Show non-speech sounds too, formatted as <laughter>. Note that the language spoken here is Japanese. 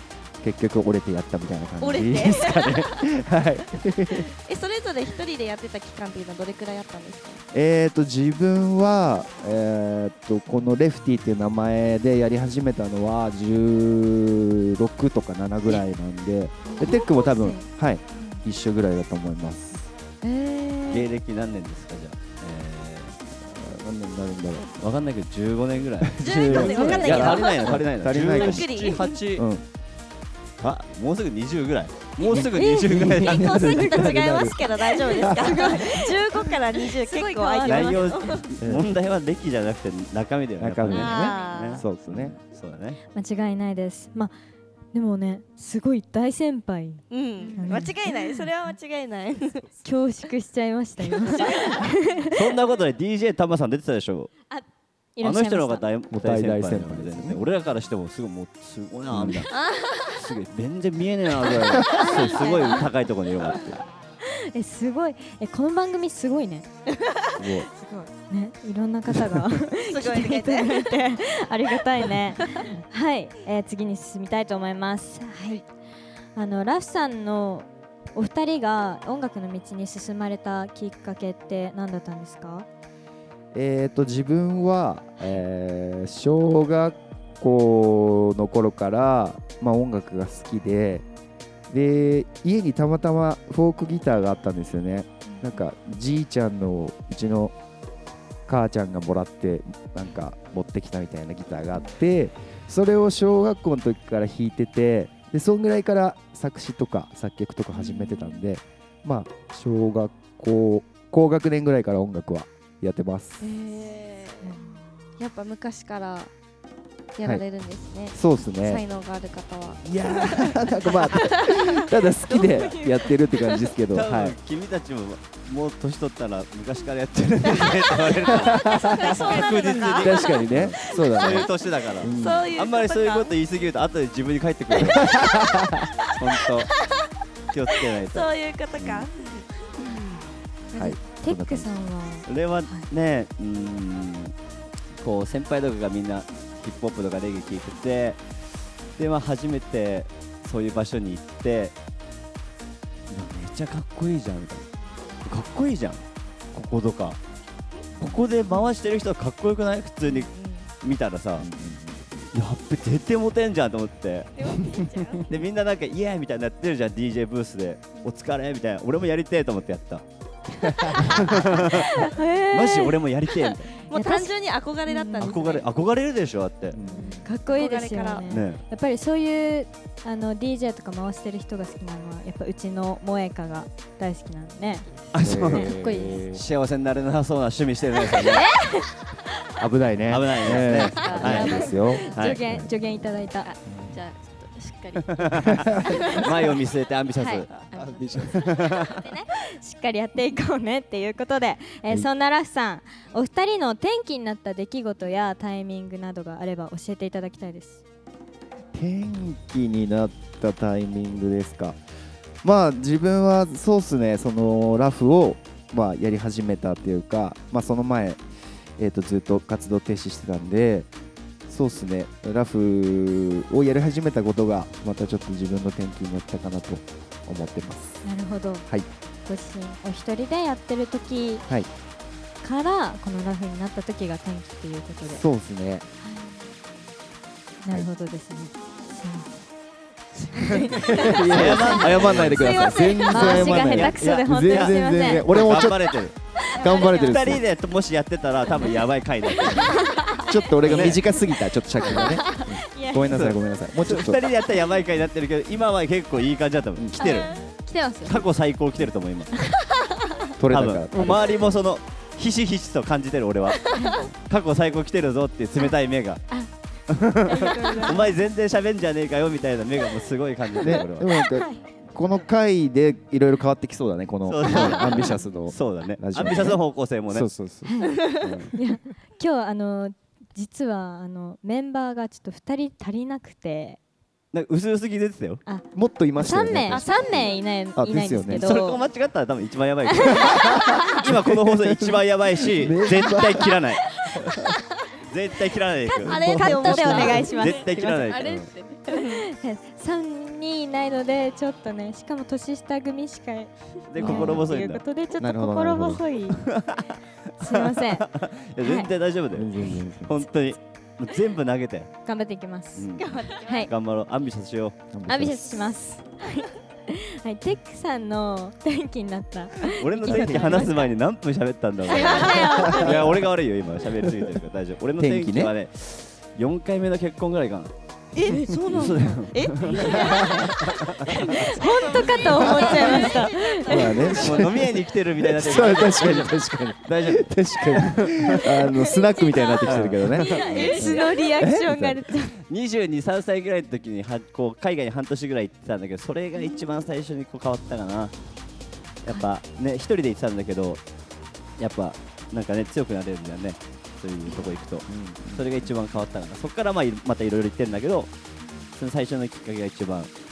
結局折れてやったみたいな感折じれてですかねはいえそれぞれ一人でやってた期間っていうのはどれくらいあったんですかえー、と自分は、えー、とこのレフティっていう名前でやり始めたのは16とか7ぐらいなんででテックも多分、はい、一緒ぐらいだと思います。え芸歴何年ですかじゃあ、何年になるんだろえー、わかんないけど15年ぐらい15年わかんないけどいや足りないの足りないの足りないかも17 18、う、うん、あもうすぐ20ぐらいもうすぐ20ぐらいだ、結婚すると違いますけど大丈夫ですか15から20結構空いてます内容問題は歴じゃなくて中身だよね中身やっぱあーりねそうですねそうだね間違いないですまあでもねすごい大先輩うん間違いないそれは間違い <laughs> ない恐縮しちゃいました今そんなことで DJ たまさん出てたでしょいらあっしゃいましたの人の方が大もう大先輩大大だ先輩よね全然俺らからしてもすごいもうすごいなみたいなすごい全然見えねえなぐ <laughs> らいそうすごい高いところにいよがってえすごいえこの番組すごいねすごいねいろんな方がすご来いてねいただいてありがたいねはい、えー次に進みたいと思いますはいあのラフさんのお二人が音楽の道に進まれたきっかけって何だったんですかえー、と自分は、えー小学校の頃から、まあ、音楽が好きでで家にたまたまフォークギターがあったんですよねなんかじいちゃんのうちの母ちゃんがもらってなんか持ってきたみたいなギターがあってそれを小学校の時から弾いててでそんぐらいから作詞とか作曲とか始めてたんでまあ小学校高学年ぐらいから音楽はやってますやっぱ昔からやられるんですね、そうですね才能がある方はいやーなん <laughs> かまあただ好きでやってるって感じですけど多は分い君たちももう年取ったら昔からやってるんだよねって言われると思う確実に確かにねそうだそ <laughs> ういねう年だからうんそういうあんまりそういうこと言い過ぎると後で自分に返ってくる <laughs> 本当気をつけないとそういうことかはいテックさんは俺はねうーんこう先輩とかがみんなヒップホップとかレゲエ聴いててで、まあ、初めてそういう場所に行ってうわめっちゃかっこいいじゃんみたいなかっこいいじゃんこことかここで回してる人はかっこよくない普通に見たらさ、やっべ絶対モテんじゃんと思ってでみんななんかイエーイみたいになってるじゃん DJ ブースでお疲れみたいな俺もやりてえと思ってやったマジ俺もやりてえみたいもう単純に憧れだったんでなす、ね、憧れ憧れるでしょだってうねんかっこいいですよ憧れからねやっぱりそういうあの DJ とか回してる人が好きなのはやっぱうちの萌えかが大好きなのねあそうねかっこいいで幸せになれなさそうな趣味してるんですよね危ないね危ないですねええはい危ないですよはい助言助言いただいたじゃあちょっとしっか前を見据えてアンビシャス、はいりあのしっかりやっていこうねっていうことで、えーはいそんなラフさんお二人の転機になった出来事やタイミングなどがあれば教えていただきたいです天気になったタイミングですかまあ自分はそうっすねそのラフをまあやり始めたっていうかまあその前えーとずっと活動停止してたんでそうっすねラフをやり始めたことがまたちょっと自分の転機になったかなと思ってますなるほど、はいご自身お一人でやってる時はいからこのラフになった時が転機っていうことでそうっすねなるほどですね、いや謝ん謝んないでください全然謝回しんがな下いで手くそで本当にす全いま然全せん然俺もち頑ょっと張れてる頑張れてるっす2人でもしやってたら多分やばい回 <laughs> だったちょっと俺が短すぎたちょっと尺がねいやごめんなさいごめんなさいもうちょ2っと人でやったらやばい回になってるけど今は結構いい感じだと思う来てる来てますよ過去最高来てると思う今取れ多たから分もう周りもそのひしひしと感じてる俺は過去最高来てるぞっていう冷たい目が <laughs> お前全然喋んじゃねえかよみたいな目がもうすごい感じてね、るで俺もは <laughs> なんかこの回でいろいろ変わってきそうだね、このそうそうアンビシャスの。そうだねアランビジシオねャスの方向性もねそうそうそううん今日あの実はあのメンバーがちょっと2人足りなくてなんか薄々気づいてたよもっといましたよ3ね名。三名いないいあないんですけでどすそれが間違ったら多分一番やばい <laughs> 今この放送一番やばい <laughs> しね絶対切らない <laughs> 絶対切らないですよあれカットでお願いします絶対切らないあでれすっよてね3人いないのでちょっとねしかも年下組しかいで心細いとんだいういことでちょっとなるほどなる心ほど細いすいませんや全然大丈夫だよ全然全然本当にもう全部投げて、頑張っていきまうす、んはい頑張ろうアンビシャスしよアンビシャスしますはいテックさんの天気になったう俺の天気話す前に何分喋っ <laughs> たんだろういや俺が悪いよ今喋りすぎてるから大丈夫俺の天気はね4回目の結婚ぐらいかなえそうな嘘だよ本当かと思っちゃいましたまあね、もう飲み屋に来てるみたいになってそうる確かに確かに大丈夫確かにあのスナックみたいになってきてるけど <laughs> ね。素のリアクションが出ちゃう223歳ぐらいの時にはこう海外に半年ぐらい行ってたんだけどそれが一番最初にこう変わったかなやっぱね一人で行ってたんだけどやっぱなんかね強くなれるんだよねそういうとこ行くとそれが一番変わったかなそこからまあいまたいろいろ行ってるんだけどその最初のきっかけが一番